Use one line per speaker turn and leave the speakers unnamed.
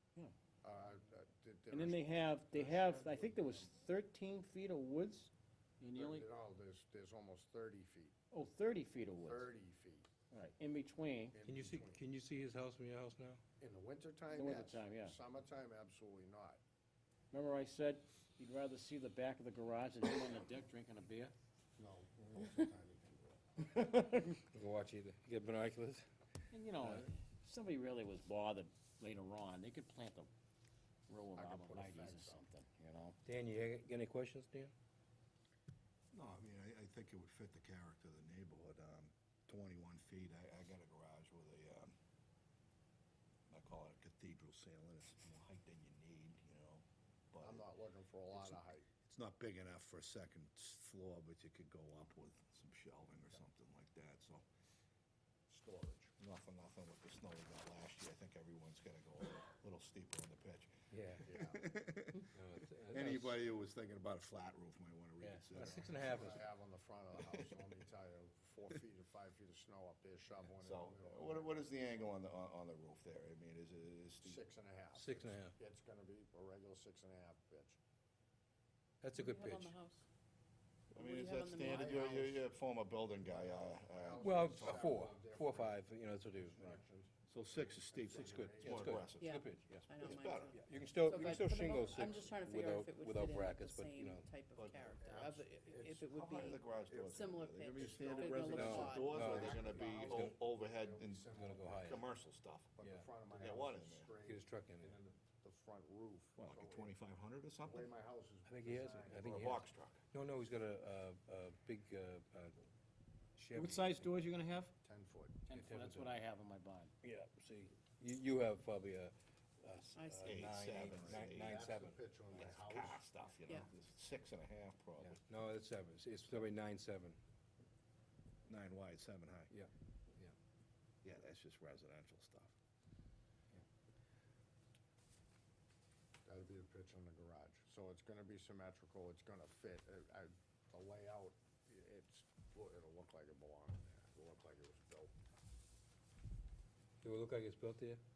Yeah.
Uh, I- I- there
Hmm. And then
is-
they have, they
there's
have,
hardwood
I think there was thirteen feet of woods, and the only,
No, there's, there's almost thirty feet,
oh, thirty feet of woods,
thirty feet
right, in between,
in
Can you see,
between.
can you see his house from your house now?
In the wintertime,
In the
yes.
wintertime, yeah.
Summertime, absolutely not.
remember I said you'd rather see the back of the garage than him on the deck drinking a beer?
No. in the wintertime you can't do it.
Can watch either. You got binoculars?
And you know, if somebody really was bothered later on, they could plant a row of
I could put a
arborvitae's or
fence up.
something, you know?
Dan, you got any questions, Dan?
No, I mean, I, I think it would fit the character of the neighborhood, um, twenty-one feet, I, I got a garage with a, um, I call it a cathedral ceiling, it's more height than you need, you know, but
I'm not looking for a lot of height.
it's not big enough for a second s- floor, but you could go up with some shelving or something like that, so. Storage. Nothing, nothing with the snow we got last year, I think everyone's gonna go a little steeper on the pitch.
Yeah. uh,
Yeah.
Anybody who was thinking about a flat roof might wanna
Yeah,
reconsider.
six and a half
What
is,
I have on the front of the house, let me tell you, four feet or five feet of snow up there shoveling in
So, uh,
the middle.
what, what is the angle on the, on, on the roof there? I mean, is it, is the,
Six and a half.
Six and a half.
It's gonna be a regular six and a half pitch.
that's a good
What do
pitch.
you have on the house?
I
What do
mean,
you
is
have
that
on the
standard?
model?
You're, you're, you're a former building guy, uh, uh.
Well, four, four or five, you know, that's what it is.
Constructions.
So six is steep.
It's good.
It's more
good.
aggressive.
It's a
Yeah.
good pitch, yes.
I know
It's
mine's
better.
not.
Yeah, You can still,
So,
you can
but
still
for the
shingle
mo-
six
I'm just trying to figure out
without,
if it would fit in
without
with
brackets,
the
but, you
same
know.
type of
But-
character,
Yeah,
of the- i- if it would
How high are
be,
the garage doors?
similar
Are they gonna be
pitch,
standard
big little
residential
shot.
doors, or are
No.
they gonna be
It's
o-
gonna-
overhead
It'll be
and
simple.
Gonna go higher.
commercial stuff?
But the
Yeah.
front of my
They got
house
one
is
in there.
Get his
straight,
truck in there.
and the, the front roof.
What, like
so
a
it-
twenty-five hundred or
The way
something?
my house is.
I think he has it.
designed,
I think
Or a
he has.
box truck?
No, no, he's got a, a, a big, uh, uh, Chevy.
What size doors you gonna have?
Ten foot.
Ten
Yeah,
foot, that's what I have in my barn.
Yeah, see, you, you have probably a, a s-
I
a
see.
nine,
Eight,
eight,
seven,
nine,
eight.
nine,
That's the
seven.
pitch on my
That's
house.
car stuff, you know,
Yeah.
It's six and a half
Yeah.
probably.
No, it's seven, It's- it's probably nine, seven,
Nine wide, seven high.
yeah.
Yeah, that's just residential stuff.
That'd be the pitch on the garage. So it's gonna be symmetrical, it's gonna fit. uh, I- I, the layout, i- it's, well, it'll look like it belonged there. It'll look like it was built.
Do it look like it's built there?